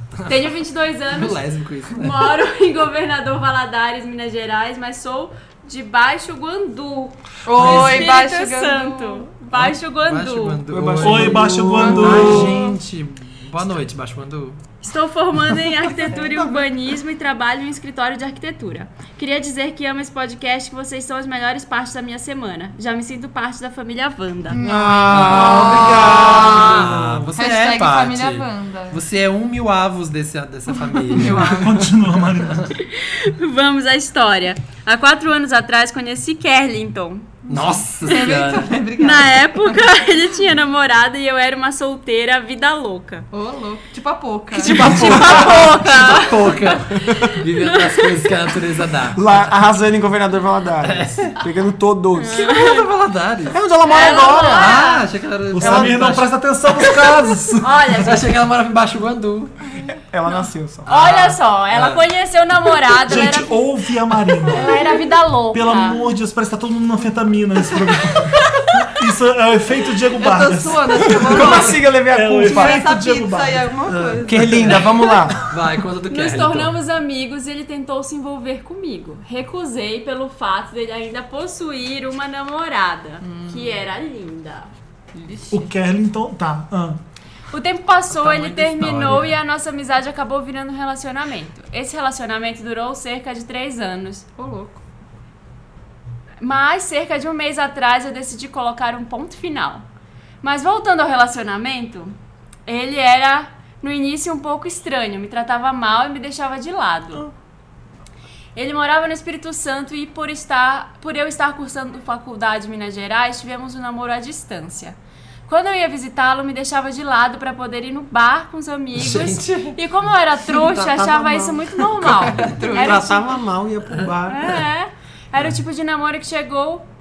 Tenho 22 anos, lésbico isso, né? moro em Governador Valadares, Minas Gerais, mas sou de Baixo Guandu. Oi, Espírito baixo Santo. Baixo Baixo Guandu. Guandu. Oi, Baixo Oi, Baixo Guandu. Ai, gente. Boa noite, Baixo Guandu. Estou formando em arquitetura e urbanismo e trabalho em um escritório de arquitetura. Queria dizer que amo esse podcast, que vocês são as melhores partes da minha semana. Já me sinto parte da família Wanda. Ah, você é, Hashtag Paty. família Wanda. Você é um mil avos desse, dessa família. Continua, Marina. Vamos à história. Há quatro anos atrás conheci Kerlington. Nossa senhora. Na época, ele tinha namorado e eu era uma solteira vida louca. Ô, louco. Tipo a pouca. Tipo a pouca. pouca. Vivendo as coisas que a natureza dá. Lá, arrasando em Governador Valadares. Pegando todos. Ela Valadares. É onde ela mora Ela agora. mora- Ah, achei que ela era... O ela Samir não acho- presta atenção nos casos. Olha, Achei que ela morava embaixo do Guandu. Ela nasceu só. olha só, ela conheceu o namorado, ela Ah. Gente, era, ouve a Marina. ela era vida louca. Pelo amor de Deus, parece que tá todo mundo na anfetamina nesse programa. Isso é o efeito Diego Eu tô Vargas. suando, acho que eu vou Como assim eu levei a É, culpa? oi. comer essa Feito Diego pizza Barros. e alguma coisa. Que linda, vamos lá. Vai, conta do então. que Nos então. tornamos amigos e ele tentou se envolver comigo. Recusei pelo fato dele ainda possuir uma namorada, que era linda. O Kerlin, então, tá. ah. O tempo passou, Tamanho ele da terminou história. e a nossa amizade acabou virando um relacionamento. Esse relacionamento durou cerca de três anos. Ô, louco. Mas cerca de um mês atrás eu decidi colocar um ponto final. Mas voltando ao relacionamento, ele era no início um pouco estranho, me tratava mal e me deixava de lado. Ele morava no Espírito Santo e por estar, por eu estar cursando faculdade em Minas Gerais, tivemos um namoro à distância. Quando eu ia visitá-lo, me deixava de lado para poder ir no bar com os amigos. Gente. E como eu era trouxa, Tratava achava mal. isso muito normal. Era o Tratava mal e ia pro bar. é. Era o tipo de namoro que chegou,